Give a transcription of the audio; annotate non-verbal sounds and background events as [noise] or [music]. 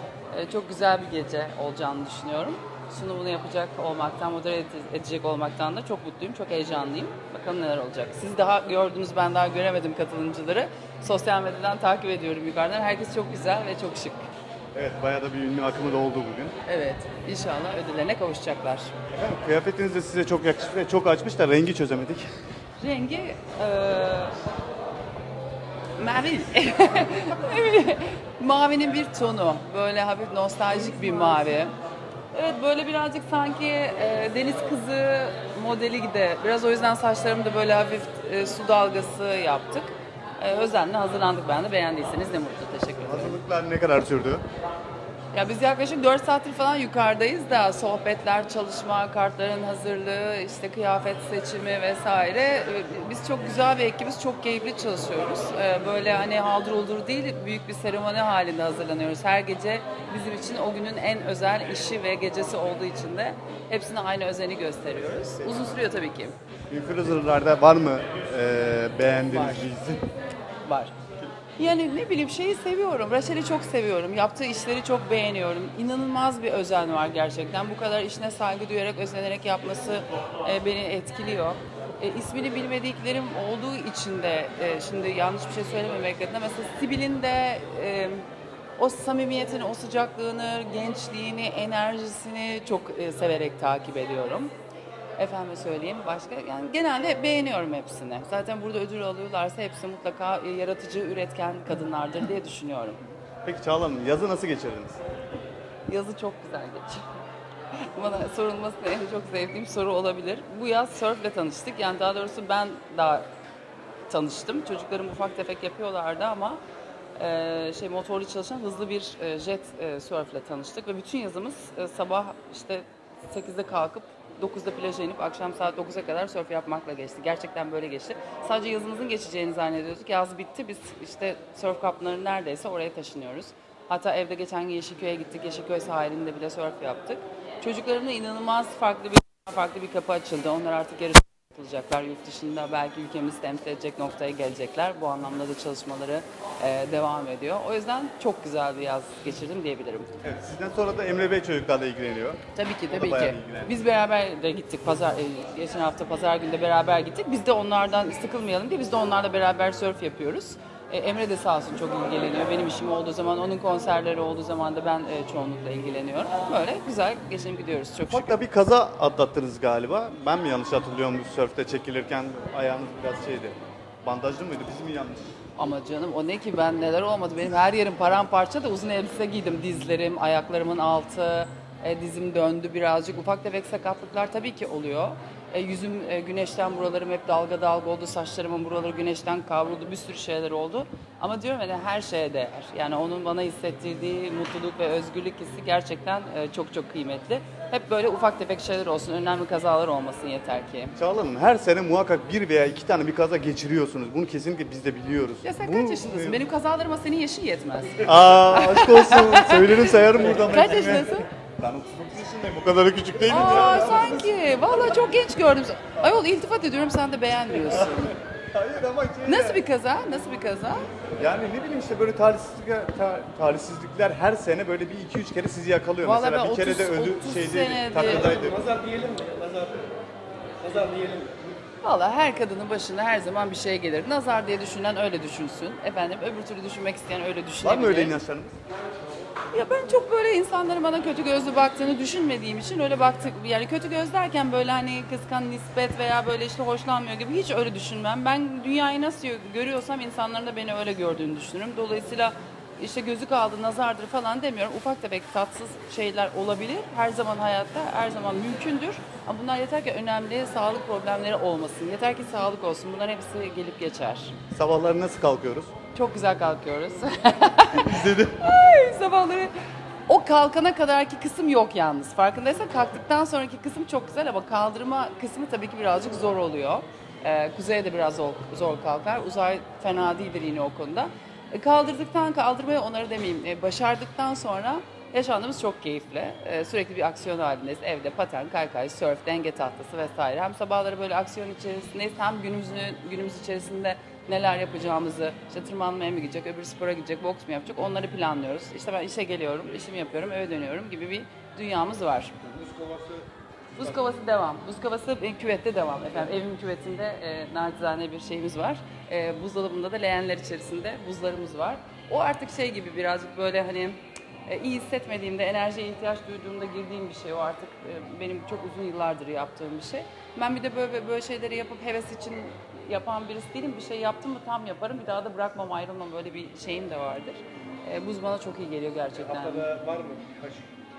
e, çok güzel bir gece olacağını düşünüyorum. Sunumunu yapacak olmaktan, modere ede- edecek olmaktan da çok mutluyum, çok heyecanlıyım. Bakalım neler olacak. Siz daha gördünüz, ben daha göremedim katılımcıları. Sosyal medyadan takip ediyorum yukarıdan. Herkes çok güzel ve çok şık. Evet, bayağı da bir ünlü akımı da oldu bugün. Evet, inşallah ödüllerine kavuşacaklar. Efendim, kıyafetiniz de size çok yakışmış ve çok açmış da rengi çözemedik. Rengi eee mavi. [laughs] Mavinin bir tonu. Böyle hafif nostaljik bir mavi. Evet böyle birazcık sanki eee, deniz kızı modeli gibi. Biraz o yüzden saçlarımı da böyle hafif eee, su dalgası yaptık. Eee, özenle hazırlandık ben de. Beğendiyseniz ne mutlu. Teşekkür ederim. Hazırlıklar ne kadar sürdü? Ya biz yaklaşık 4 saattir falan yukarıdayız da sohbetler, çalışma, kartların hazırlığı, işte kıyafet seçimi vesaire. Ee, Biz çok güzel bir ekibiz, çok keyifli çalışıyoruz. Ee, Böyle hani haldır uldur değil, büyük bir seremoni halinde hazırlanıyoruz. Her gece bizim için o günün en özel işi ve gecesi olduğu için de hepsine aynı özeni gösteriyoruz. Uzun sürüyor tabii ki. Influencer'larda var mı eee beğendiğiniz bir isim? Var. Yani ne bileyim şeyi seviyorum. Raşel'i çok seviyorum. Yaptığı işleri çok beğeniyorum. İnanılmaz bir özen var gerçekten. Bu kadar işine saygı duyarak, özenerek yapması e, beni etkiliyor. E, ismini bilmediklerim olduğu için de e, şimdi yanlış bir şey söylememek adına mesela Sibel'in de e, o samimiyetini, o sıcaklığını, gençliğini, enerjisini çok e, severek takip ediyorum. Efendime söyleyeyim başka yani genelde beğeniyorum hepsini. Zaten burada ödül alıyorlarsa hepsi mutlaka e, yaratıcı, üretken kadınlardır diye düşünüyorum. Peki Çağla Hanım, yazı nasıl geçirdiniz? Yazı çok güzel geçiyor. [laughs] Bana sorulması da en çok sevdiğim soru olabilir. Bu yaz sörfle tanıştık. Yani daha doğrusu ben daha tanıştım. Çocuklarım ufak tefek yapıyorlardı ama e, şey motorlu çalışan hızlı bir e, jet e, sörfle tanıştık ve bütün yazımız e, sabah işte 8'de kalkıp 9'da plaja inip akşam saat 9'a kadar sörf yapmakla geçti. Gerçekten böyle geçti. Sadece yazımızın geçeceğini zannediyorduk. Yaz bitti. Biz işte sörf kampları neredeyse oraya taşınıyoruz. Hatta evde geçen gün Yeşilköy'e gittik. Yeşilköy sahilinde bile sörf yaptık. Çocuklarımla inanılmaz farklı bir farklı bir kapı açıldı. Onlar artık yarış yapılacaklar yurt dışında belki ülkemizi temsil edecek noktaya gelecekler. Bu anlamda da çalışmaları e, devam ediyor. O yüzden çok güzel bir yaz geçirdim diyebilirim. Evet, sizden sonra da Emre Bey çocuklarla ilgileniyor. Tabii ki tabii ki. Biz beraber de gittik pazar e, geçen hafta pazar günde beraber gittik. Biz de onlardan sıkılmayalım diye biz de onlarla beraber surf yapıyoruz. E, Emre de sağ olsun çok ilgileniyor. Benim işim olduğu zaman, onun konserleri olduğu zaman da ben e, çoğunlukla ilgileniyorum. Böyle güzel geçinip gidiyoruz çok şükür. Da bir kaza atlattınız galiba. Ben mi yanlış hatırlıyorum bu sörfte çekilirken ayağınız biraz şeydi. Bandajlı mıydı? Biz mi yanlış? Ama canım o ne ki ben neler olmadı. Benim her yerim paramparça da uzun elbise giydim. Dizlerim, ayaklarımın altı, e, dizim döndü birazcık. Ufak tefek sakatlıklar tabii ki oluyor. E, yüzüm e, güneşten buralarım hep dalga dalga oldu. Saçlarımın buraları güneşten kavruldu. Bir sürü şeyler oldu. Ama diyorum yani her şeye değer. Yani onun bana hissettirdiği mutluluk ve özgürlük hissi gerçekten e, çok çok kıymetli. Hep böyle ufak tefek şeyler olsun. Önemli kazalar olmasın yeter ki. Çağla Hanım, her sene muhakkak bir veya iki tane bir kaza geçiriyorsunuz. Bunu kesinlikle biz de biliyoruz. Ya sen Bu- kaç yaşındasın? Benim kazalarıma senin yaşın yetmez. Aa aşk olsun. Söylerim sayarım buradan. Kaç yaşındasın? Ben 39 yaşındayım. O kadar da küçük değilim Aa ya. sanki. Vallahi çok genç gördüm. Ayol iltifat ediyorum sen de beğenmiyorsun. Hayır ama şey Nasıl bir kaza? Nasıl bir kaza? Yani ne bileyim işte böyle talihsizlikler, ta- talihsizlikler her sene böyle bir iki üç kere sizi yakalıyor. Vallahi Mesela ben bir kere de 30 ödü 30 şeydi, senedir- takladaydı. Nazar diyelim mi? Nazar. Nazar diyelim mi? Vallahi her kadının başına her zaman bir şey gelir. Nazar diye düşünen öyle düşünsün. Efendim öbür türlü düşünmek isteyen öyle düşünebilir. Var mı öyle inançlarınız? Ya ben çok böyle insanların bana kötü gözlü baktığını düşünmediğim için öyle baktık yani kötü göz derken böyle hani kıskan nispet veya böyle işte hoşlanmıyor gibi hiç öyle düşünmem. Ben dünyayı nasıl görüyorsam insanların da beni öyle gördüğünü düşünürüm. Dolayısıyla işte gözü kaldı nazardır falan demiyorum. Ufak tefek tatsız şeyler olabilir. Her zaman hayatta her zaman mümkündür. Ama bunlar yeter ki önemli sağlık problemleri olmasın. Yeter ki sağlık olsun. Bunlar hepsi gelip geçer. Sabahları nasıl kalkıyoruz? Çok güzel kalkıyoruz. [laughs] İzledim. Ay, sabahları o kalkana kadarki kısım yok yalnız. Farkındaysan kalktıktan sonraki kısım çok güzel ama kaldırma kısmı tabii ki birazcık zor oluyor. Ee, kuzey de biraz zor, zor kalkar. Uzay fena değildir yine o konuda. E, kaldırdıktan kaldırmaya onları demeyeyim. e, başardıktan sonra Yaşandığımız çok keyifli. Ee, sürekli bir aksiyon halindeyiz. Evde paten, kaykay, surf, denge tahtası vesaire. Hem sabahları böyle aksiyon içerisindeyiz hem günümüzün günümüz içerisinde neler yapacağımızı, işte tırmanmaya mı gidecek, öbür spora gidecek, boks mu yapacak onları planlıyoruz. İşte ben işe geliyorum, işimi yapıyorum, eve dönüyorum gibi bir dünyamız var. Buz kovası devam. Buz kovası e, küvette devam efendim. Evim küvetinde e, nacizane bir şeyimiz var. E, buzdolabında da leğenler içerisinde buzlarımız var. O artık şey gibi birazcık böyle hani e, iyi hissetmediğimde, enerjiye ihtiyaç duyduğumda girdiğim bir şey. O artık e, benim çok uzun yıllardır yaptığım bir şey. Ben bir de böyle böyle şeyleri yapıp heves için yapan birisi değilim. Bir şey yaptım mı tam yaparım. Bir daha da bırakmam, ayrılmam. Böyle bir şeyim de vardır. E, buz bana çok iyi geliyor gerçekten. Haftada var mı? Kaç?